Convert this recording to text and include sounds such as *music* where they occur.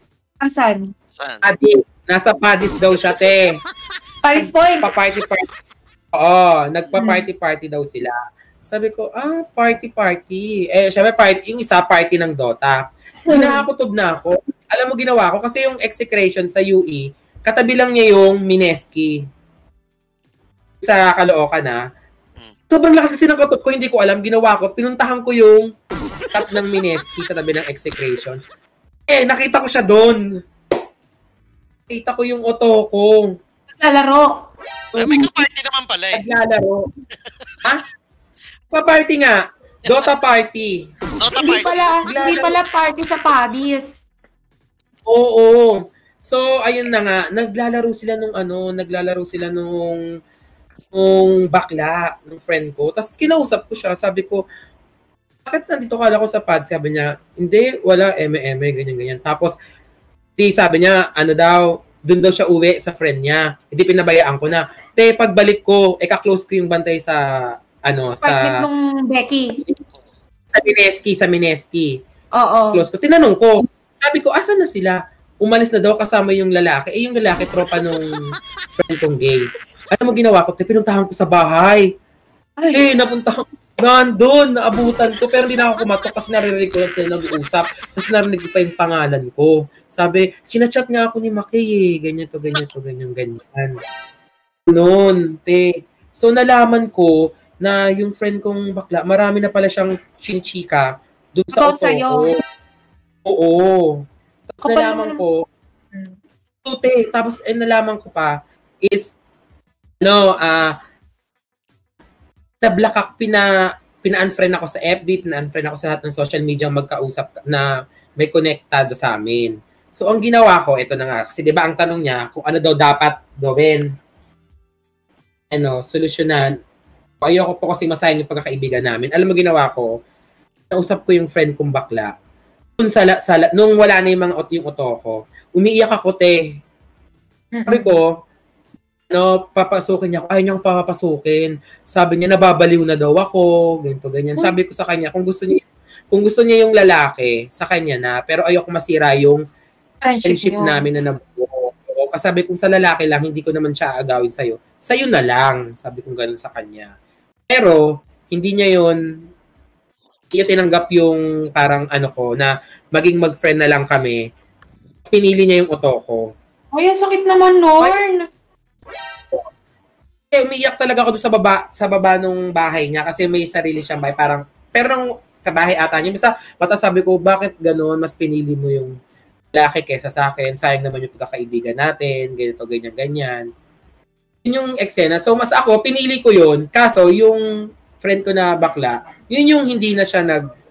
Asan? Padis. Nasa Padis daw siya, te. Paris Point. Pa-party-party. Oo, nagpa-party-party daw sila. Sabi ko, ah, party-party. Eh, syempre party, yung isa party ng Dota. Hinakakutob na ako. Alam mo ginawa ko, kasi yung execration sa UE, katabi lang niya yung Mineski. Sa Caloocan na. Sobrang lakas kasi ng kutob ko, hindi ko alam. Ginawa ko, pinuntahan ko yung top ng Mineski sa tabi ng execration. Eh, nakita ko siya doon. Nakita ko yung oto ko. Naglalaro. Ay, may kaparty naman pala eh. Naglalaro. *laughs* ha? Pa-party nga. Dota party. Dota Hindi party. pala, hindi pala party sa Padis. Oo. So, ayun na nga. Naglalaro sila nung ano, naglalaro sila nung nung bakla, ng friend ko. Tapos kinausap ko siya. Sabi ko, bakit nandito ka ako sa pad? Sabi niya, hindi, wala, eme-eme, ganyan-ganyan. Tapos, di sabi niya, ano daw, doon daw siya uwi sa friend niya. Hindi pinabayaan ko na. Te, pagbalik ko, eh, ka-close ko yung bantay sa, ano, Partner sa, nung Becky. sa Mineski, sa Mineski. Oo. Close ko. Tinanong ko, sabi ko, asan na sila? Umalis na daw kasama yung lalaki. Eh, yung lalaki, tropa nung friend kong gay. Ano mo ginawa ko? Te, pinuntahan ko sa bahay. Ay, Eh, napunta ko. Nandun, naabutan ko. Pero hindi na ako kumatok kasi naririnig ko lang sila nag-uusap. Tapos narinig ko pa yung pangalan ko. Sabi, sinachat nga ako ni Makay eh. Ganyan to, ganyan to, ganyan, ganyan. Noon, te. So, nalaman ko na yung friend kong bakla, marami na pala siyang chinchika dun sa sa'yo? ko. Oo. Tapos nalaman ko, Hmm. So, te, tapos eh, nalaman ko pa is, no, ah, na-block ako, pina, pina-unfriend ako sa FB, pina-unfriend ako sa lahat ng social media magkausap ka- na may konektado sa amin. So, ang ginawa ko, ito na nga, kasi di ba ang tanong niya kung ano daw dapat gawin, ano, solusyonan. Ayoko po kasi masayin yung pagkakaibigan namin. Alam mo ginawa ko, nausap ko yung friend kong bakla. Dun sa, la- sa, la- nung wala na yung mga yung oto ko, umiiyak ako, te. Sabi ko, no, papasukin niya ako. Ayaw niyang papapasukin. Sabi niya, nababaliw na daw ako. Ganito, ganyan. Hmm. Sabi ko sa kanya, kung gusto niya, kung gusto niya yung lalaki, sa kanya na. Pero ayoko masira yung friendship yun. namin na nabuo. Oo, Kasi sabi kung sa lalaki lang, hindi ko naman siya agawin sa'yo. Sa'yo na lang. Sabi kong ganun sa kanya. Pero, hindi niya yun, hindi niya tinanggap yung parang ano ko, na maging mag-friend na lang kami. Pinili niya yung oto ko. Ay, ang sakit naman, Norn. Eh, umiiyak talaga ako doon sa baba, sa baba nung bahay niya kasi may sarili siyang bahay. Parang, pero nang kabahay ata niya. Basta, mata sabi ko, bakit gano'n? Mas pinili mo yung lalaki kesa sa akin. Sayang naman yung pagkakaibigan natin. Ganito, ganyan, ganyan. Yun yung eksena. So, mas ako, pinili ko yun. Kaso, yung friend ko na bakla, yun yung hindi na siya nag,